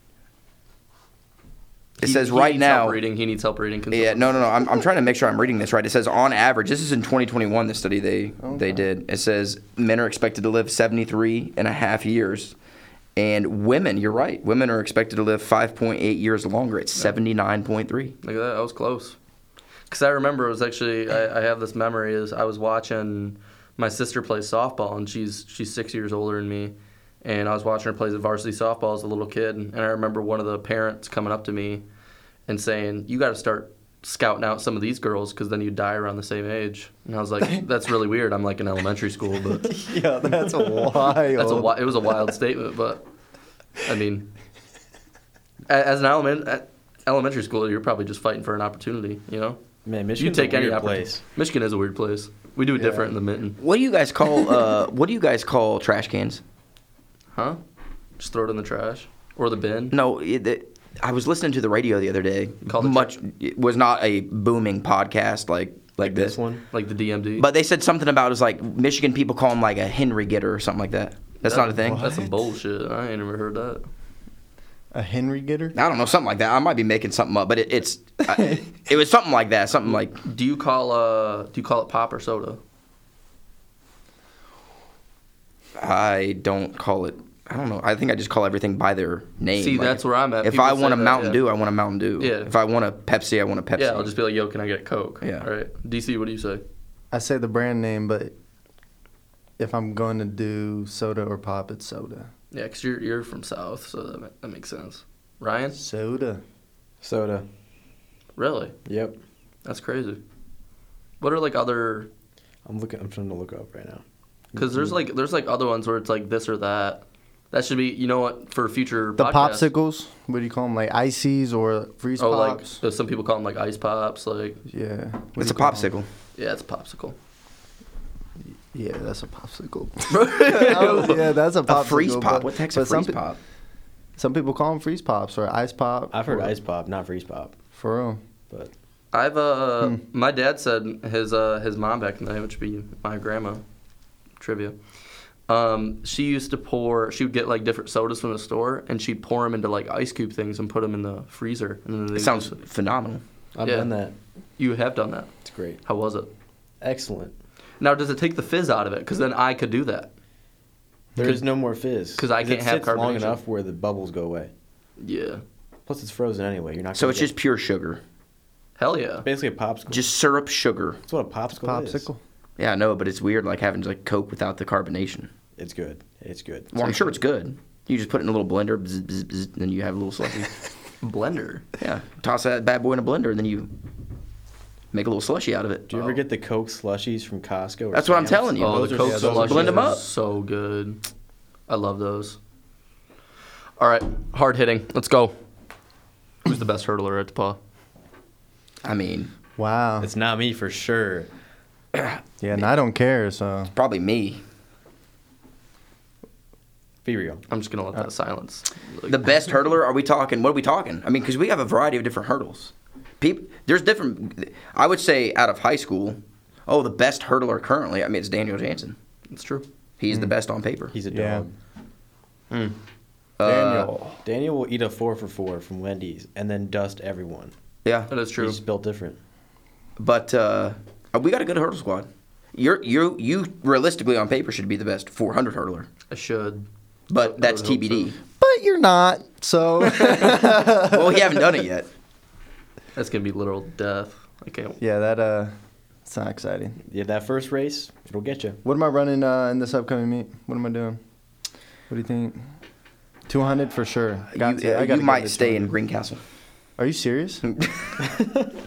it says right needs now. Help reading. He needs help reading. Consult. Yeah, no, no, no. I'm, I'm trying to make sure I'm reading this right. It says on average, this is in 2021, the study they, Okay. they did. It says men are expected to live 73 and a half years. And women, you're right, women are expected to live 5.8 years longer. It's 79.3. Look at that. I was close. Because I remember it was actually I, I have this memory is I was watching my sister play softball and she's she's six years older than me, and I was watching her play varsity softball as a little kid, and I remember one of the parents coming up to me and saying, "You got to start." Scouting out some of these girls because then you die around the same age, and I was like, "That's really weird." I'm like in elementary school, but yeah, that's wild. that's a wi- it was a wild statement, but I mean, a- as an element at elementary school, you're probably just fighting for an opportunity. You know, Man, you Michigan's take a weird any opportu- place. Michigan is a weird place. We do it Yeah. different in the mitten, What do you guys call uh, what do you guys call trash cans? huh? Just throw it in the trash or the bin. No, it, it, I was listening to the radio the other day. Called it Much it was not a booming podcast like like This this. one. like the DMD. But they said something about it was like Michigan people call them like a Henry getter or something like that. That's That- not a thing. That's some What? bullshit. I ain't never heard that. a Henry getter. I don't know, something like that. I might be making something up, but it, it's I, it was something like that. Something like Do you call uh do you call it pop or soda? I don't call it. I don't know. I think I just call everything by their name. See, Like, that's where I'm at. If People I say want a that, Mountain yeah. Dew, I want a Mountain Dew. Yeah. If I want a Pepsi, I want a Pepsi. Yeah, I'll just be like, yo, can I get a Coke? Yeah. All right. DC, what do you say? I say the brand name, but if I'm going to do soda or pop, it's soda. Yeah, because you're, you're from South, so that, ma- that makes sense. Ryan? Soda. Soda. Really? Yep. That's crazy. What are like other? I'm looking. I'm trying to look up right now. Mm-hmm. Because there's like there's like other ones where it's like this or that. That should be you know what for future. The podcasts. popsicles. What do you call them? Like ices or freeze Oh, like pops? some people call them like ice pops. Like yeah. What do it's you a call 'em? popsicle. yeah, it's a popsicle. Yeah, that's a popsicle. Oh, yeah, that's a popsicle. a freeze pop. but- What the heck's a but some freeze pe- pop? Some people call them freeze pops or ice pop. I've heard or- ice pop, not freeze pop, For real. but I've uh, my dad said his uh his mom back in the day, which would be my grandma, trivia. Um, she used to pour. She would get like different sodas from the store, and she'd pour them into like ice cube things and put them in the freezer. And then they It sounds just- phenomenal. I've Yeah. done that. You have done that. It's great. How was it? Excellent. Now, does it take the fizz out of it? Because then I could do that. There Could- is no more fizz 'cause I can't it have sits long carbonation. enough where the bubbles go away. Yeah. Plus, it's frozen anyway. You're not. So gonna it's get- just pure sugar, Hell yeah. basically a popsicle. just syrup sugar. That's what a popsicle, is. Popsicle. Yeah, I know, but it's weird like having like Coke without the carbonation. It's good. It's good. Well, I'm sure it's good. You just put it in a little blender, bzz, bzz, bzz, and then you have a little slushy. Blender. yeah, toss that bad boy in a blender, and then you make a little slushy out of it. Do you ever get the Coke slushies from Costco? Or That's what I'm Sam's? telling you. Oh, Those the are Coke so slushies Blend 'em are up. So good. I love those. All right, hard hitting. Let's go. Who's the best hurdler at the paw? I mean, Wow. It's not me for sure. yeah, and I don't care, so. probably me. Be real. I'm just gonna let that silence. The best hurdler? Are we talking? What are we talking? I mean, because we have a variety of different hurdles. People, there's different. I would say out of high school, oh, the best hurdler currently. I mean, it's Daniel Jansen. It's true. He's Hmm. the best on paper. Uh, He's a Yeah. dog. Uh, Daniel. Daniel will eat a four for four from Wendy's and then dust everyone. Yeah, That is true. He's built different. but uh, we got a good hurdle squad. You're you you realistically on paper should be the best 400 hurdler, I should. I but that's would hope TBD. so. But you're not, so. well, we haven't done it yet. That's gonna be literal death. I can't. yeah, that, uh, it's not exciting. Yeah, that first race, it'll get you. What am I running uh, in this upcoming meet? What am I doing? What do you think? 200 for sure. You, Got to- uh, I gotta you get might into stay in 200. Greencastle. Are you serious? hey,